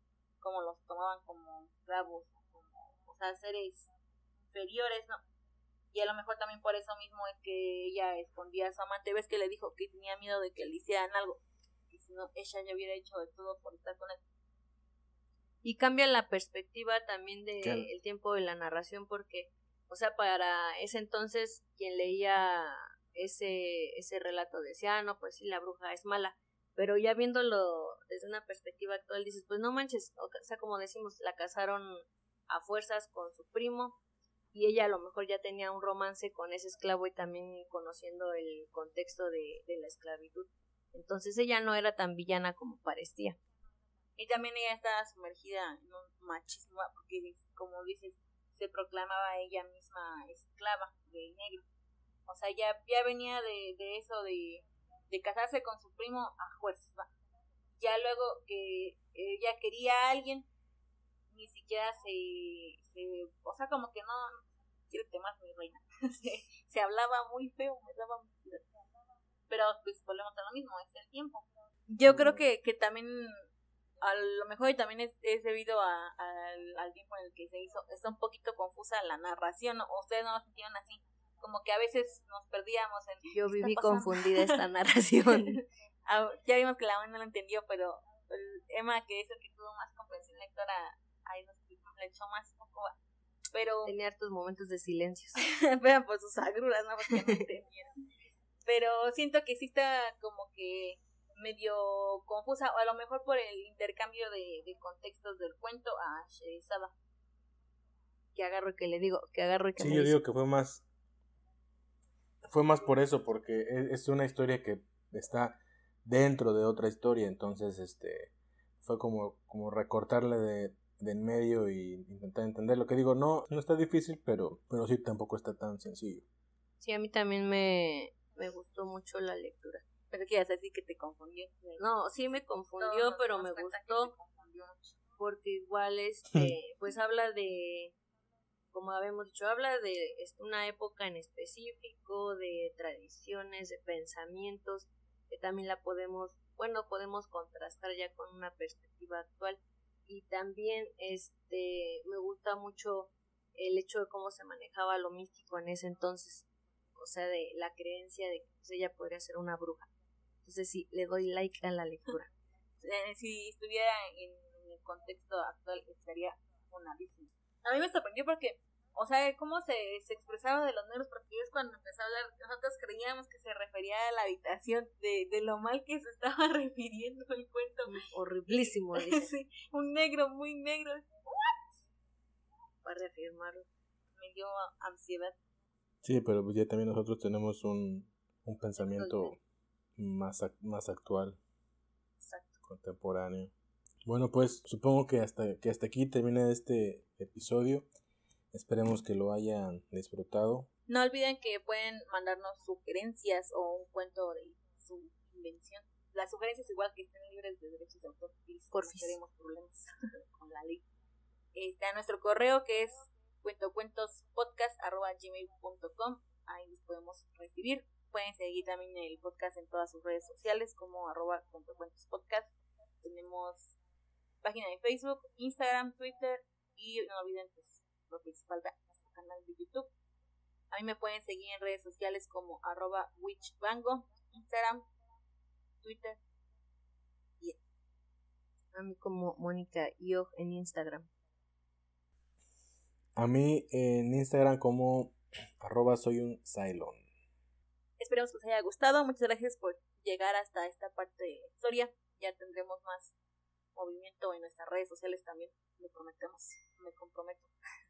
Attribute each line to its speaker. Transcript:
Speaker 1: como los tomaban como esclavos, como, o sea, seres inferiores, ¿no? Y a lo mejor también por eso mismo es que ella escondía a su amante. ¿Ves que le dijo que tenía miedo de que le hicieran algo? Y si no, ella ya hubiera hecho de todo por estar con él.
Speaker 2: Y cambia la perspectiva también del
Speaker 3: Claro.
Speaker 2: el tiempo de la narración porque, o sea, para ese entonces quien leía ese, ese relato decía, ah, no, pues sí, la bruja es mala. Pero ya viéndolo desde una perspectiva actual dices, pues no manches, o sea, como decimos, la casaron a fuerzas con su primo y ella a lo mejor ya tenía un romance con ese esclavo y también conociendo el contexto de, de la esclavitud. Entonces ella no era tan villana como parecía.
Speaker 1: Y también ella estaba sumergida en un machismo, porque como dices, se proclamaba ella misma esclava del negro. O sea, ya, ya venía de, de eso de, de casarse con su primo a. ¿va? Ya luego que ella quería a alguien, ni siquiera se, se o sea, como que no, quiero más mi reina. se, se hablaba muy feo, me daba muy feo. Pero pues volvemos a lo mismo, es el tiempo. Yo creo que, que también a lo mejor y también es, es debido a, al, al tiempo en el que se hizo. Está un poquito confusa la narración, ¿no? Ustedes no lo sintieron así. Como que a veces nos perdíamos en...
Speaker 2: Yo
Speaker 1: ¿qué está
Speaker 2: viví confundida esta narración.
Speaker 1: Ah, ya vimos que la buena no lo entendió, pero el Emma, que es el que tuvo más comprensión lectora, ahí nos le echó más un poco. Pero
Speaker 2: Tenía hartos momentos de silencios.
Speaker 1: vean por sus agruras, ¿no? Porque no entendieron. Pero siento que sí está como que medio confusa, o a lo mejor por el intercambio de, de contextos del cuento a Sherizada.
Speaker 2: que agarro y que le digo, que agarro y que
Speaker 3: Sí,
Speaker 2: me
Speaker 3: yo
Speaker 2: dice.
Speaker 3: digo que fue más. Fue más por eso, porque e- es una historia que está dentro de otra historia, entonces este fue como, como recortarle de, de en medio y intentar entender lo que digo. No, no está difícil, pero, pero sí tampoco está tan sencillo.
Speaker 2: Sí, a mí también me, me gustó mucho la lectura.
Speaker 1: Pensé que ibas a decir que te confundió.
Speaker 2: No, sí me confundió, pero me gustó porque igual este pues habla de como habíamos dicho habla de una época en específico de tradiciones de pensamientos que también la podemos bueno podemos contrastar ya con una perspectiva actual. Y también este me gusta mucho el hecho de cómo se manejaba lo místico en ese entonces o sea de la creencia de que pues, ella podría ser una bruja. Entonces sí le doy like a la lectura.
Speaker 1: Eh, si estuviera en el contexto actual estaría funadísimo. A mí me sorprendió porque, o sea, cómo se, se expresaba de los negros, porque es cuando empezó a hablar, nosotros creíamos que se refería a la habitación, de, de lo mal que se estaba refiriendo el cuento.
Speaker 2: horriblísimo dice.
Speaker 1: Sí, un negro muy negro,
Speaker 2: para reafirmarlo.
Speaker 1: me dio ansiedad.
Speaker 3: Sí, pero pues ya también nosotros tenemos un, un pensamiento más, más actual,
Speaker 2: Exacto.
Speaker 3: contemporáneo. Bueno, pues supongo que hasta, que hasta aquí termina este episodio. Esperemos que lo hayan disfrutado.
Speaker 1: No olviden que pueden mandarnos sugerencias o un cuento de su invención. Las sugerencias igual que estén libres de derechos de autor, no
Speaker 2: Porfis.
Speaker 1: queremos problemas con la ley. Está nuestro correo que es cuentocuentospodcast.gmail.com Ahí los podemos recibir. Pueden seguir también el podcast en todas sus redes sociales como arroba cuentocuentospodcast. Tenemos página de Facebook, Instagram, Twitter y no olviden pues, lo principal, nuestro canal de YouTube. A mí me pueden seguir en redes sociales como arroba witchbango, Instagram, Twitter.
Speaker 2: A mí como Mónica Iog en Instagram.
Speaker 3: A mí en Instagram como arroba soy un Cylon.
Speaker 1: Esperemos que os haya gustado. Muchas gracias por llegar hasta esta parte de la historia. Ya tendremos más movimiento en nuestras redes sociales también. Lo prometemos. Me comprometo.